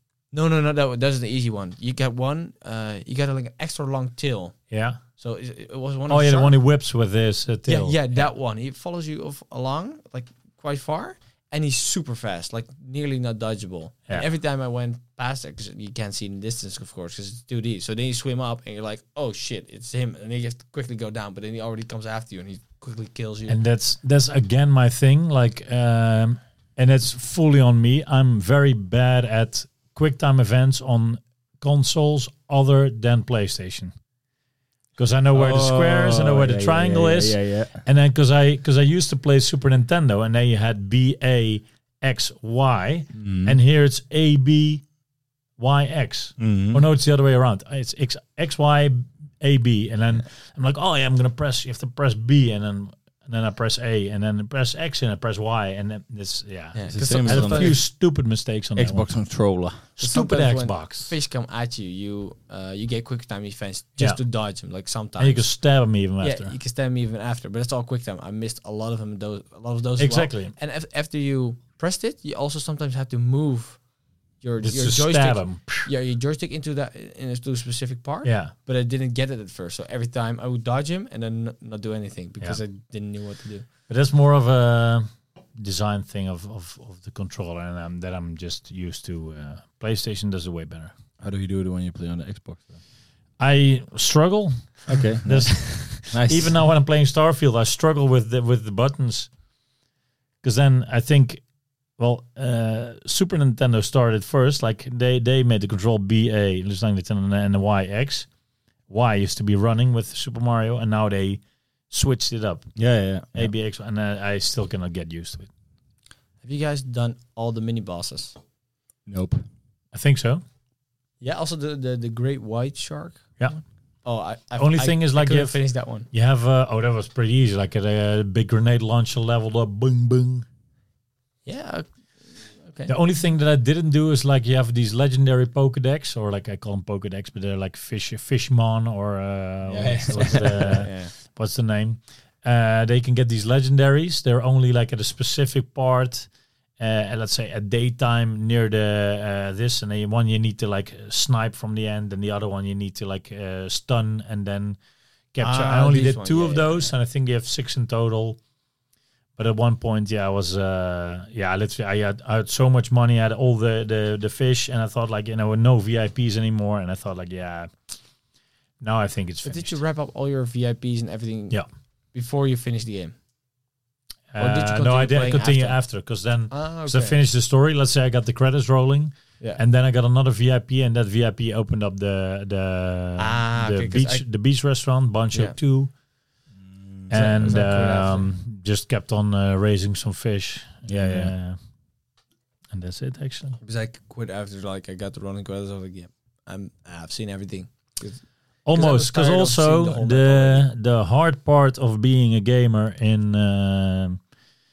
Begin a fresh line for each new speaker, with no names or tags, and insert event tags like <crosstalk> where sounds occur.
no, no, no. That wa- that's the easy one. You got one. Uh, you got like an extra long tail.
yeah.
So it, it was one.
Oh
of
yeah, the
shark-
one he whips with his uh, tail.
Yeah, yeah, that one. He follows you of, along like quite far, and he's super fast, like nearly not dodgeable. And
Yeah.
every time I went past it, because you can't see in the distance, of course, because it's 2D. So then you swim up, and you're like, oh shit, it's him, and then you have to quickly go down. But then he already comes after you, and he quickly kills you.
and that's that's again my thing like um and it's fully on me i'm very bad at quick time events on consoles other than playstation because i know where the square is i know where the triangle is
Oh, Yeah, yeah.
and then because i because i used to play super nintendo and then you had b a x y
Mm-hmm.
and here it's a b y x
Mm.
Oh no, it's the other way around. It's X X Y A B, and then I'm like, oh yeah, I'm gonna press. You have to press B, and then and then I press A, and then I press X, and I press Y, and then this yeah.
yeah,
It's the
'cause
same as
I had
on
sometimes
a
the
few
fish-
stupid mistakes on that one.
Xbox controller.
Stupid
sometimes when
Xbox.
Fish come at you. You uh, you get quick time events just
Yeah.
to dodge them. Like
And you can
sometimes,
stab me even after.
yeah, you can stab me even after. But it's all quick time. I missed a lot of them. Those a lot of those as well.
exactly.
And af- after you pressed it, you also sometimes had to move your
It's
your
to stab
joystick.
him.
Yeah, your joystick into that into a specific part.
Yeah,
But I didn't get it at first, so every time I would dodge him and then n- not do anything because I didn't know what to do.
but that's more of a design thing of of, of the controller, and um, that I'm just used to. Uh, PlayStation does it way better.
How do you do it when you play on the Xbox?
I struggle.
Okay,
There's
<laughs> nice.
even now when I'm playing Starfield, I struggle with the, with the buttons because then I think, well, uh, Super Nintendo started first. Like they they made the control B A, just like Nintendo and the Y X. Y used to be running with Super Mario, and now they switched it up
yeah, yeah, yeah.
A B X, and uh, I still cannot get used to it.
Have you guys done all the mini bosses?
Nope.
I think so.
Yeah. Also the the, the great white shark.
Yeah.
one. Oh, I, I
Only
I-
thing is
I
like you
couldn't
have-
finish that one.
You have uh, oh that was pretty easy. Like a, uh big grenade launcher leveled up, boom boom.
Yeah. Okay.
The only thing that I didn't do is like you have these legendary Pokedex, or like I call them Pokedex, but they're like fish, fishmon, or uh, what's, what's the,
Yeah.
what's the name? Uh, they can get these legendaries. They're only like at a specific part, uh, and let's say at daytime near the uh, this, and then one you need to like snipe from the end, and the other one you need to like uh, stun and then capture.
Ah,
I only
these
did
one.
two
Yeah,
of
yeah,
those, and I think you have six in total. But at one point, yeah, I was, uh, yeah, I literally, I had, I had so much money, I had all the, the the fish, and I thought like, you know, no VIPs anymore, and I thought like, yeah, now I think it's
But
finished.
did you wrap up all your VIPs and everything?
Yeah.
Before you finish the game. or did you
Uh, no, I
continue
did
playing
continue
after?
after because then
Ah, okay.
so I finished the story. Let's say I got the credits rolling,
Yeah.
and then I got another VIP, and that VIP opened up the the
Ah,
the
okay, 'cause
beach
I-
the beach restaurant Bancho
Yeah.
Two,
that-
and
is that correct?
um, just kept on uh, raising some fish, Yeah,
Yeah.
yeah. yeah. And that's it, actually.
Because I quit after like I got the running credits. I was like, yeah, I'm I've seen everything.
Almost, because
tired of seeing
also
the whole map
the the hard part of being a gamer in um